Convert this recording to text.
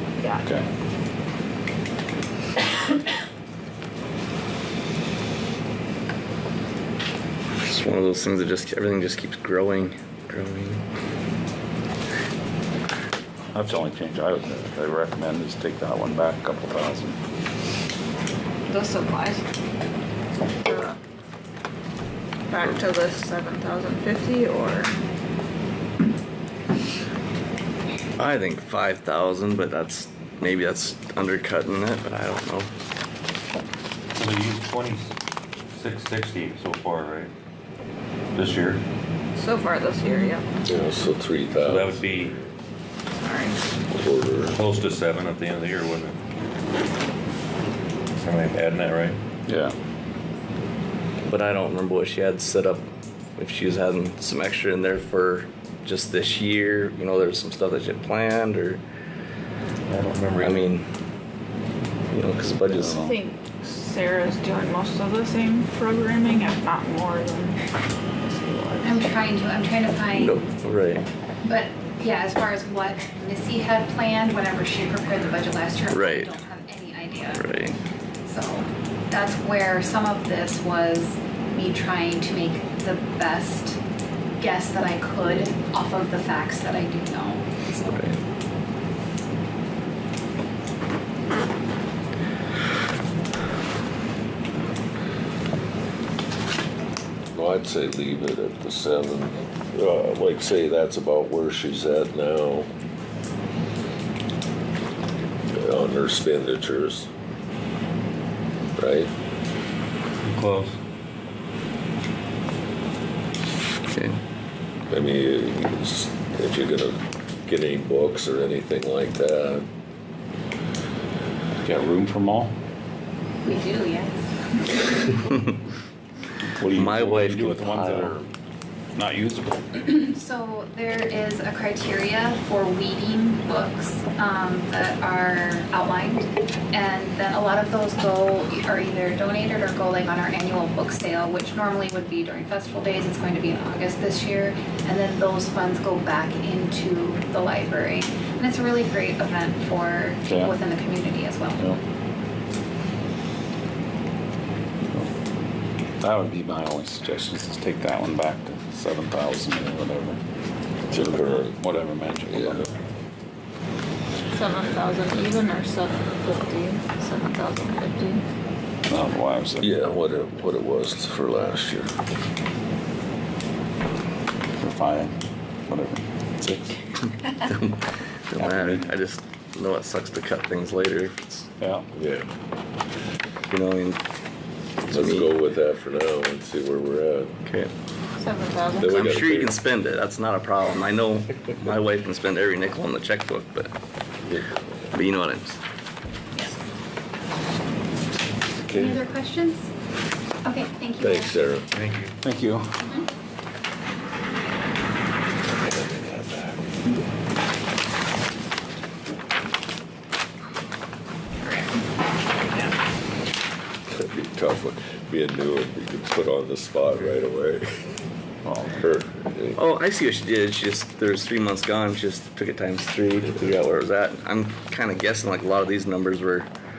got. Okay. It's one of those things that just, everything just keeps growing, growing. That's the only change I would, I recommend is take that one back a couple thousand. Those supplies. Uh, Back to the seven thousand fifty or I think five thousand, but that's, maybe that's undercutting it, but I don't know. So they used twenty-six sixty so far, right? This year? so far this year, yeah, Yeah, so three So that thousand would be sorry. quarter. close to seven at the end of the year, wouldn't it? Am I adding that right? Yeah. But I don't remember what she had set up, if she was having some extra in there for just this year, you know, there was some stuff that she had planned or, I don't remember. I mean, you know, cause budgets. I I think Sarah's doing most of the same programming, if not more than she I'm was. trying to, I'm trying to find, No, right, but yeah, as far as what Missy had planned whenever she prepared the budget last year, I Right. don't have any idea. right. So that's where some of this was me trying to make the best guess that I could off of the facts that I do know. Right. Well, I'd say leave it at the seven. Uh, like say that's about where she's at now. On her expenditures. Right? Close. Okay. I mean, it's- if you're gonna get any books or anything like that, Got room for them all? We do, yes. What do you- My what do you wife do with the could ones that pile. are not usable? So there is a criteria for weeding books um, that are outlined. And then a lot of those go, are either donated or go like on our annual book sale, which normally would be during festival days. It's going to be in August this year. And then those funds go back into the library. And it's a really great event for Yeah. people within the community as well. Yeah. That would be my only suggestion, is to take that one back to seven thousand or whatever. To current. Whatever magic. yeah. Seven thousand even or seven fifty? Seven thousand fifty? Not why I was. Yeah, what it, what it was for last year. Or five, whatever. Six. Don't matter. I just know it sucks to cut things later. It's, Yeah. Yeah. you know, I mean, Let's go with that for now and see where we're at. okay. Seven Then we thousand? I'm gotta sure you figure- can spend it. That's not a problem. I know my wife can spend every nickel in the checkbook, but but you know what I'm. s- Any Okay, other questions? Okay, thank you. thanks, Sarah. Thank you. Thank you. That'd be a tough one. Be a new one, we could put on the spot right away. Well, Her- Oh, I see what she did. She just there's three months gone. She just took it times three to figure out where it was at. I'm kind of guessing like a lot of these numbers were,